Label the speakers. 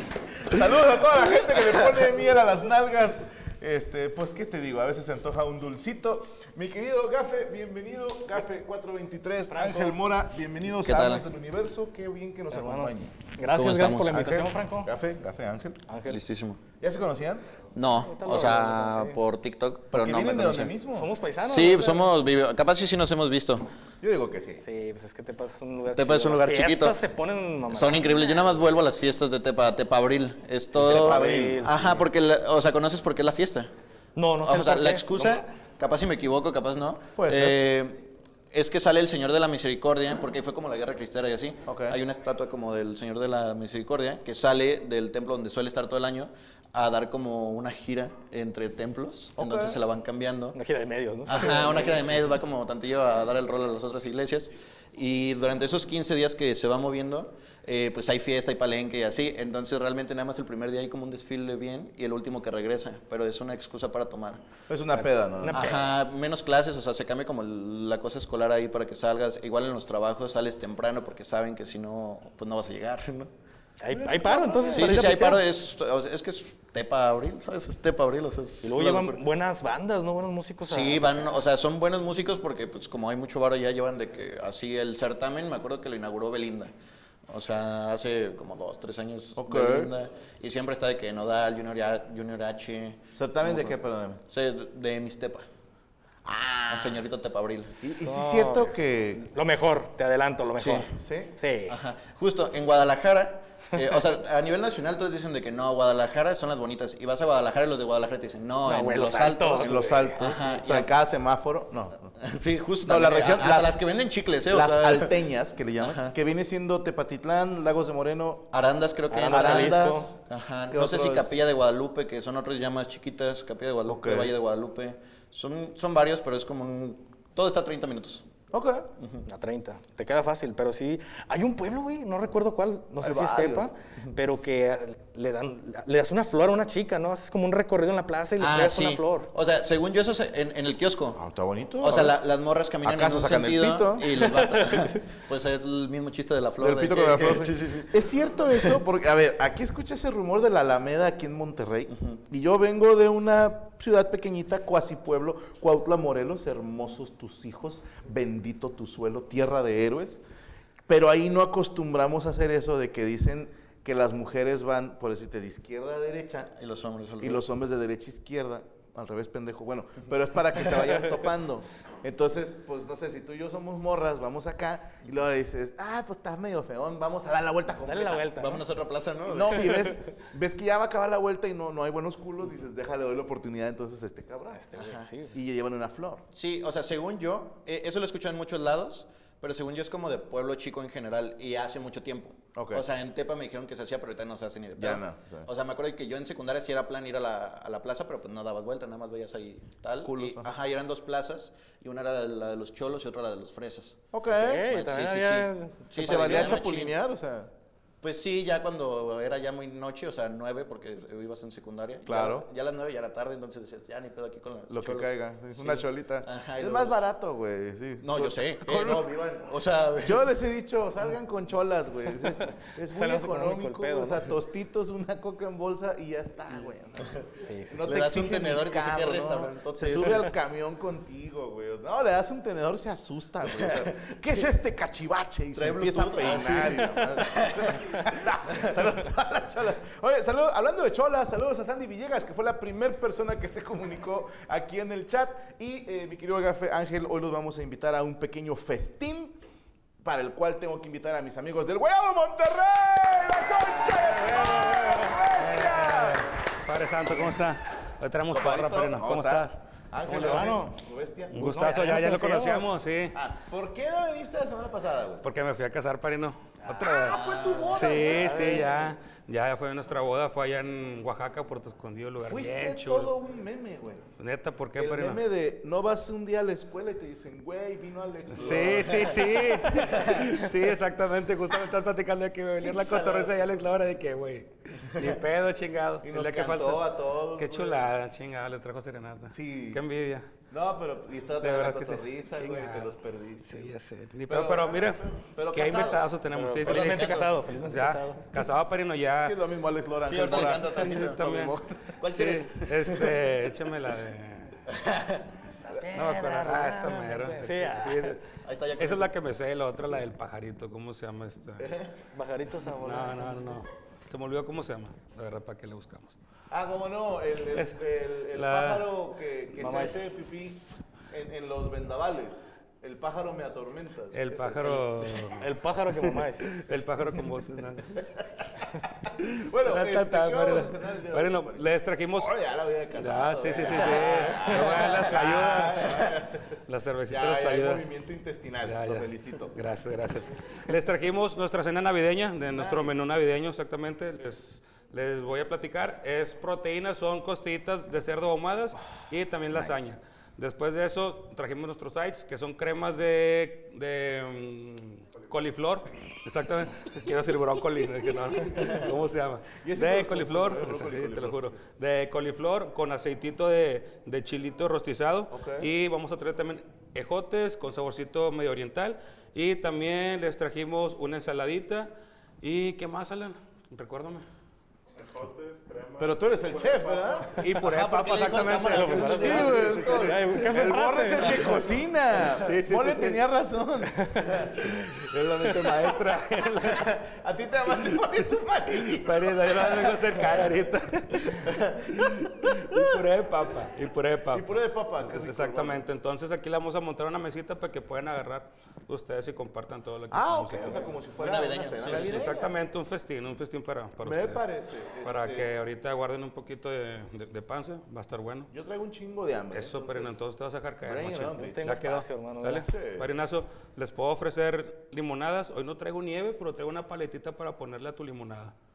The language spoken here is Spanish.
Speaker 1: Saludos a toda la gente que le pone miel a las nalgas. Este, pues, ¿qué te digo? A veces se antoja un dulcito. Mi querido Gafe, bienvenido. Gafe 423, Ángel Mora, bienvenidos
Speaker 2: ¿Qué
Speaker 1: a
Speaker 2: tal?
Speaker 1: Amos del Universo. Qué bien que nos acompaña.
Speaker 2: ¿Cómo
Speaker 3: Gracias, gracias por
Speaker 2: estamos?
Speaker 3: la invitación, Franco.
Speaker 1: Gafe, Gafe, Ángel.
Speaker 2: Listísimo.
Speaker 1: ¿Ya se conocían?
Speaker 2: No,
Speaker 3: Ahorita
Speaker 2: o
Speaker 3: lo-
Speaker 2: sea,
Speaker 3: lo conocí.
Speaker 2: por TikTok, pero
Speaker 1: Porque
Speaker 2: no me
Speaker 1: vienen de donde
Speaker 2: conocen.
Speaker 1: mismo.
Speaker 3: Somos paisanos.
Speaker 2: Sí, pues
Speaker 3: ¿no?
Speaker 2: somos vivi- Capaz sí, sí nos hemos visto.
Speaker 1: Yo digo que sí.
Speaker 3: Sí, pues es que Tepa es un lugar
Speaker 2: Tepa es un
Speaker 3: Las
Speaker 2: lugar chiquito.
Speaker 3: fiestas se ponen mamá.
Speaker 2: Son increíbles. Yo nada más vuelvo a las fiestas de Tepa, Tepa Abril. Es todo.
Speaker 1: Tepa Abril,
Speaker 2: Ajá, porque, la- o sea, conoces por qué la fiesta.
Speaker 3: No, no sé.
Speaker 2: o
Speaker 3: el
Speaker 2: sea,
Speaker 3: por
Speaker 2: la
Speaker 3: qué.
Speaker 2: excusa, capaz si me equivoco, capaz no.
Speaker 1: Puede ser.
Speaker 2: eh, Es que sale el Señor de la Misericordia, porque fue como la guerra cristera y así.
Speaker 1: Ok.
Speaker 2: Hay una estatua como del Señor de la Misericordia que sale del templo donde suele estar todo el año a dar como una gira entre templos. Entonces se la van cambiando.
Speaker 3: Una gira de medios, ¿no?
Speaker 2: Ajá, una gira de medios va como tantillo a dar el rol a las otras iglesias. Y durante esos 15 días que se va moviendo, eh, pues hay fiesta, hay palenque y así. Entonces realmente nada más el primer día hay como un desfile bien y el último que regresa. Pero es una excusa para tomar.
Speaker 1: Es una peda, ¿no?
Speaker 3: Una-
Speaker 2: Ajá, menos clases, o sea, se cambia como el- la cosa escolar ahí para que salgas. Igual en los trabajos sales temprano porque saben que si no, pues no vas a llegar, ¿no?
Speaker 3: Hay, hay paro, entonces.
Speaker 2: Sí,
Speaker 3: para
Speaker 2: sí,
Speaker 3: ir a
Speaker 2: sí, hay
Speaker 3: pistear.
Speaker 2: paro, es, o sea, es que es Tepa Abril, ¿sabes? Es Tepa Abril, o sea, es
Speaker 3: Y luego
Speaker 2: la
Speaker 3: llevan
Speaker 2: locura.
Speaker 3: buenas bandas, ¿no? Buenos músicos. a-
Speaker 2: Sí, van, o sea, son buenos músicos porque pues como hay mucho varo ya llevan de que así el certamen, me acuerdo que lo inauguró Belinda. O sea, hace como dos, tres años
Speaker 1: Ok.
Speaker 2: Belinda. Y siempre está de que Nodal, Junior, A- Junior H,
Speaker 1: ¿Certamen de qué, perdóname?
Speaker 2: o sea, de mis Tepa. Ah. Señorito Tepa Abril.
Speaker 1: Y, y sí es cierto que...
Speaker 3: Lo mejor, te adelanto, lo mejor.
Speaker 1: Sí.
Speaker 3: Sí.
Speaker 2: Ajá. Justo, en Guadalajara, eh, o sea, a nivel nacional todos dicen de que no, Guadalajara son las bonitas. Y vas a Guadalajara y los de Guadalajara te dicen, no,
Speaker 3: No,
Speaker 2: en
Speaker 3: güey,
Speaker 2: los
Speaker 3: Los Altos.
Speaker 2: altos.
Speaker 1: En los altos,
Speaker 2: Ajá,
Speaker 1: o sea,
Speaker 2: ya.
Speaker 1: cada semáforo, no. no.
Speaker 2: Sí, justo.
Speaker 1: No, la
Speaker 2: también,
Speaker 1: región-
Speaker 2: a- hasta
Speaker 1: las-
Speaker 2: las, que venden chicles, ¿eh? O
Speaker 1: Las
Speaker 2: sea,
Speaker 1: alteñas, que le llaman,
Speaker 2: Ajá.
Speaker 1: que viene siendo Tepatitlán, Lagos de Moreno,
Speaker 2: Arandas creo que hay en
Speaker 3: Arandas,
Speaker 2: Arandas.
Speaker 3: Jalisco.
Speaker 2: Ajá.
Speaker 1: ¿Qué
Speaker 2: No sé
Speaker 1: otro
Speaker 2: si
Speaker 1: es?
Speaker 2: Capilla de Guadalupe, que son otras ya más chiquitas, Capilla de Guadalupe,
Speaker 1: Ok.
Speaker 2: Valle de Guadalupe. Son, son varios, pero es como un... Todo está a 30 minutos.
Speaker 1: Ok.
Speaker 3: A 30. Te queda fácil, pero sí. Hay un pueblo, güey, no recuerdo cuál, no sé
Speaker 1: Hay
Speaker 3: si es
Speaker 1: varios.
Speaker 3: Tepa, pero que le dan, le das una flor a una chica, ¿no? Haces como un recorrido en la plaza y
Speaker 2: Ah,
Speaker 3: le das una flor.
Speaker 2: O sea, según yo eso es en, en el kiosco.
Speaker 1: Ah, está bonito.
Speaker 2: O sea, la- las morras caminan en
Speaker 1: ¿Acaso
Speaker 2: un
Speaker 1: sacan el
Speaker 2: sentido
Speaker 1: pito?
Speaker 2: y los vatos. pues es el mismo chiste de la flor.
Speaker 1: Del
Speaker 2: de
Speaker 1: pito
Speaker 2: que-
Speaker 1: con la
Speaker 2: que-
Speaker 1: flor,
Speaker 2: Sí, sí, sí.
Speaker 1: Es cierto eso, porque, a ver, aquí escuché ese rumor de la Alameda aquí en Monterrey. Y yo vengo de una ciudad pequeñita, cuasi pueblo, Cuautla, Morelos, hermosos tus hijos, bendito tu suelo, tierra de héroes. Pero ahí no acostumbramos a hacer eso de que dicen que las mujeres van, por decirte, de izquierda a derecha
Speaker 2: Y los hombres. al
Speaker 1: y
Speaker 2: revés.
Speaker 1: los hombres de derecha a izquierda. Al revés, pendejo. Bueno, pero es para que se vayan topando. Entonces, pues no sé, si tú y yo somos morras, vamos acá y luego dices, ah, pues estás medio feón, vamos a dar la vuelta completa.
Speaker 3: Dale la vuelta. ¿no?
Speaker 2: Vámonos a otra plaza, ¿no?
Speaker 1: No, y ves, ves que ya va a acabar la vuelta y no, no hay buenos culos, dices, déjale, doy la oportunidad entonces a este cabrón.
Speaker 3: Este, güey, sí, güey.
Speaker 1: Y llevan una flor.
Speaker 2: Sí, o sea, según yo, eh, eso lo he escuchado en muchos lados, pero según yo es como de pueblo chico en general y hace mucho tiempo.
Speaker 1: Ok.
Speaker 2: O sea, en Tepa me dijeron que se hacía, pero ahorita no se hace ni de
Speaker 1: Ya
Speaker 2: pedo.
Speaker 1: no, sí.
Speaker 2: O sea, me acuerdo que yo en secundaria sí era plan ir a la, a la plaza, pero pues no dabas vuelta, nada más veías ahí tal.
Speaker 1: Culos,
Speaker 2: y,
Speaker 1: ajá.
Speaker 2: ajá, y eran dos plazas, y una era la de los cholos y otra la de los fresas.
Speaker 1: Ok.
Speaker 3: Ey,
Speaker 2: Sí,
Speaker 3: también
Speaker 2: sí,
Speaker 3: había-
Speaker 2: sí.
Speaker 1: Y
Speaker 2: Sí,
Speaker 1: se valía
Speaker 2: parecía machín.
Speaker 1: chapulinear, o sea.
Speaker 2: Pues sí, ya cuando era ya muy noche, o sea, nueve, porque ibas en secundaria. ya-
Speaker 1: Claro.
Speaker 2: Ya, a las nueve ya era tarde, entonces decías, ya ni pedo aquí con los
Speaker 1: Lo que
Speaker 2: cholos.
Speaker 1: caiga. sí,
Speaker 2: Sí.
Speaker 1: Una cholita.
Speaker 2: Ajá,
Speaker 1: es
Speaker 2: y luego-
Speaker 1: más barato, güey. sí.
Speaker 2: No, yo sé. eh,
Speaker 1: Con
Speaker 2: no,
Speaker 1: un-
Speaker 2: vivan. O sea,
Speaker 1: Yo les he dicho, salgan con cholas, güey. Es, es- es muy
Speaker 3: Sale más económico el
Speaker 1: económico,
Speaker 3: pedo,
Speaker 1: güey, o sea,
Speaker 3: ¿no?
Speaker 1: tostitos, una coca en bolsa y ya está, güey. o sea,
Speaker 3: Sí, sí,
Speaker 1: no
Speaker 2: Le das un
Speaker 1: exigen
Speaker 2: tenedor
Speaker 1: ni
Speaker 2: y te dice qué
Speaker 1: ¿no?
Speaker 2: restaurantote
Speaker 1: Se
Speaker 2: es.
Speaker 1: sube al camión contigo, güey. No, le das un tenedor, se asusta, güey. o sea, ¿Qué es este cachivache? Y se
Speaker 2: Trae
Speaker 1: empieza a peinar.
Speaker 2: Bluetooth, ah, sí.
Speaker 1: y la madre. No, saludos a todas las cholas. Oye, saludos, hablando de cholas, saludos a Sandy Villegas, que fue la primera persona que se comunicó aquí en el chat. Y eh, mi querido Gafe Ángel, hoy los vamos a invitar a un pequeño festín para el cual tengo que invitar a mis amigos del Guayabo Monterrey, la concha de tu madre.
Speaker 4: Padre Santo, ¿cómo está? Hoy traemos parra,
Speaker 1: Compadrito,
Speaker 4: Perena. ¿Cómo estás?
Speaker 1: Ángel,
Speaker 4: ¿Cómo le va?
Speaker 1: Ángel, tu bestia.
Speaker 4: Un gustazo,
Speaker 3: No, ya
Speaker 4: ya,
Speaker 3: nos
Speaker 4: ya lo
Speaker 3: conocíamos.
Speaker 4: conocíamos, sí.
Speaker 1: Ah, ¿Por qué no viniste la semana pasada, güey?
Speaker 4: Porque me fui a casar, Pereno.
Speaker 1: Ah, fue tu boda.
Speaker 4: Sí,
Speaker 1: ¿sabes?
Speaker 4: sí, ya. Ya fue nuestra boda, fue allá en Oaxaca, Puerto Escondido, lugar
Speaker 1: Fuiste
Speaker 4: bien chulo.
Speaker 1: todo un meme, güey.
Speaker 4: Neta, ¿por qué,
Speaker 1: El
Speaker 4: Pereno?
Speaker 1: meme de no vas un día a la escuela y te dicen, güey, vino Alex.
Speaker 4: Sí, sí, sí. sí, exactamente. Justamente estás platicando de que me venía la cotorreza y Alex Laura de que, güey, Ni pedo, chingado.
Speaker 1: Y
Speaker 4: Es
Speaker 1: nos
Speaker 4: la
Speaker 1: cantó a todos,
Speaker 4: Qué
Speaker 1: güey.
Speaker 4: chulada, chingada, les trajo serenata.
Speaker 1: Sí.
Speaker 4: Qué envidia.
Speaker 1: No, pero y estaba
Speaker 4: De
Speaker 1: tan la
Speaker 4: verdad que sí.
Speaker 1: cotorriza, güey,
Speaker 4: Chingado.
Speaker 1: te los perdiste.
Speaker 4: Sí,
Speaker 1: güey.
Speaker 4: ya sé. Ni pedo, pero, mira,
Speaker 1: pero
Speaker 4: qué
Speaker 1: casado.
Speaker 4: invitados tenemos. Sí, sí,
Speaker 3: Felizmente
Speaker 4: sí.
Speaker 3: casado, felizmente
Speaker 4: ya,
Speaker 3: casado.
Speaker 4: Casado, Perino, ya.
Speaker 1: Sí, es lo mismo Alex Lora.
Speaker 2: Sí,
Speaker 1: Ángel
Speaker 2: ahorita le
Speaker 1: Mora.
Speaker 2: canto tantito.
Speaker 4: También.
Speaker 2: ¿Cuál
Speaker 4: Sí,
Speaker 2: quieres?
Speaker 4: Este, échame la de. No me acuerdo. Ah, esa mera.
Speaker 3: Sí, ah.
Speaker 4: esa-
Speaker 2: Ahí está ya con
Speaker 4: Esa es
Speaker 2: eso.
Speaker 4: la que me sé, la otra, la del pajarito. ¿Cómo se llama esta?
Speaker 3: Bajarito sabor.
Speaker 4: No, no, no. Se me olvidó cómo se llama. La verdad, ¿para qué le buscamos?
Speaker 1: Ah, cómo no, el, el,
Speaker 4: Es-
Speaker 1: el- el
Speaker 4: la-
Speaker 1: pájaro que, que se
Speaker 3: Mamá es-
Speaker 1: hace pipí en, en los vendavales. El pájaro me atormenta.
Speaker 4: El pájaro.
Speaker 3: El pájaro que mamá es.
Speaker 4: El pájaro con botas. ¿no?
Speaker 1: Bueno,
Speaker 4: Ta,
Speaker 1: este,
Speaker 4: ta, ta,
Speaker 1: ¿qué vamos
Speaker 4: Mariela.
Speaker 1: a cenar el día de hoy?
Speaker 4: Bueno, les trajimos.
Speaker 1: Oh, ya la voy a casar.
Speaker 4: Ya, Ah, sí, sí, sí, sí. Qué buenas las tlayudas. Las cervecitas las
Speaker 1: Ya, ya hay
Speaker 4: tlayudas.
Speaker 1: movimiento intestinal,
Speaker 4: Ya,
Speaker 1: lo
Speaker 4: ya.
Speaker 1: felicito.
Speaker 4: Gracias, gracias. Les trajimos nuestra cena navideña, de nuestro menú navideño, exactamente. Les, les voy a platicar. Es proteínas, son costillitas de cerdo ahumadas y también lasaña. Después de eso, trajimos nuestros sides, que son cremas de, de, mm, coliflor. Exactamente. Les quiero decir brócoli. dije, no, ¿Cómo se llama?
Speaker 1: Yo sí
Speaker 4: De
Speaker 1: conozco
Speaker 4: coliflor.
Speaker 1: brócoli,
Speaker 4: sí, te
Speaker 1: coliflor.
Speaker 4: lo juro. De coliflor con aceitito de, de chilito rostizado.
Speaker 1: Ok.
Speaker 4: Y y vamos a traer también ejotes con saborcito medio oriental. Y también les trajimos una ensaladita. ¿Y qué más, Alan? Recuérdame.
Speaker 1: Pero tú eres el chef, ¿verdad?
Speaker 4: Y por
Speaker 2: Ajá, ¿por qué le dijo a la cámara que no se
Speaker 1: Sí,
Speaker 2: viera?
Speaker 1: güey, es como-
Speaker 3: Ay, güey, ¿qué
Speaker 1: El borre es
Speaker 3: preparaste?
Speaker 1: el que cocina.
Speaker 4: Sí, sí,
Speaker 1: Mole
Speaker 4: sí, sí.
Speaker 1: tenía razón.
Speaker 4: Es la mente maestra.
Speaker 1: A ti te amaste con tu marido.
Speaker 4: Parida, yo la vengo a hacer cara ahorita. Y puré de papa. Y puré de papa.
Speaker 1: Y puré de papa, qué rico,
Speaker 4: Exactamente. Entonces aquí le vamos a montar una mesita para que puedan agarrar ustedes y compartan todo lo que
Speaker 1: Ah,
Speaker 4: estamos
Speaker 1: ok.
Speaker 4: haciendo.
Speaker 1: O sea, como si fuera
Speaker 2: Muy
Speaker 1: una
Speaker 2: navideño,
Speaker 1: cena
Speaker 2: sí,
Speaker 1: navideña.
Speaker 4: Pues Sí, exactamente, un festín, un festín para, para
Speaker 1: Me
Speaker 4: ustedes.
Speaker 1: parece,
Speaker 4: Para
Speaker 1: este-
Speaker 4: que ahorita guarden un poquito de, de- de panza, va a estar bueno.
Speaker 1: Yo traigo un chingo de hambre.
Speaker 4: Eso, Perina, entonces te vas a dejar caer,
Speaker 1: Bring it
Speaker 4: machín.
Speaker 1: on, bitch.
Speaker 3: Tengo
Speaker 4: Ya quedó.
Speaker 3: espacio, hermano,
Speaker 4: ¿Sale?
Speaker 1: Sí.
Speaker 4: Perinazo, les puedo ofrecer limonadas. Hoy no traigo nieve, pero traigo una paletita para ponerle a tu limonada.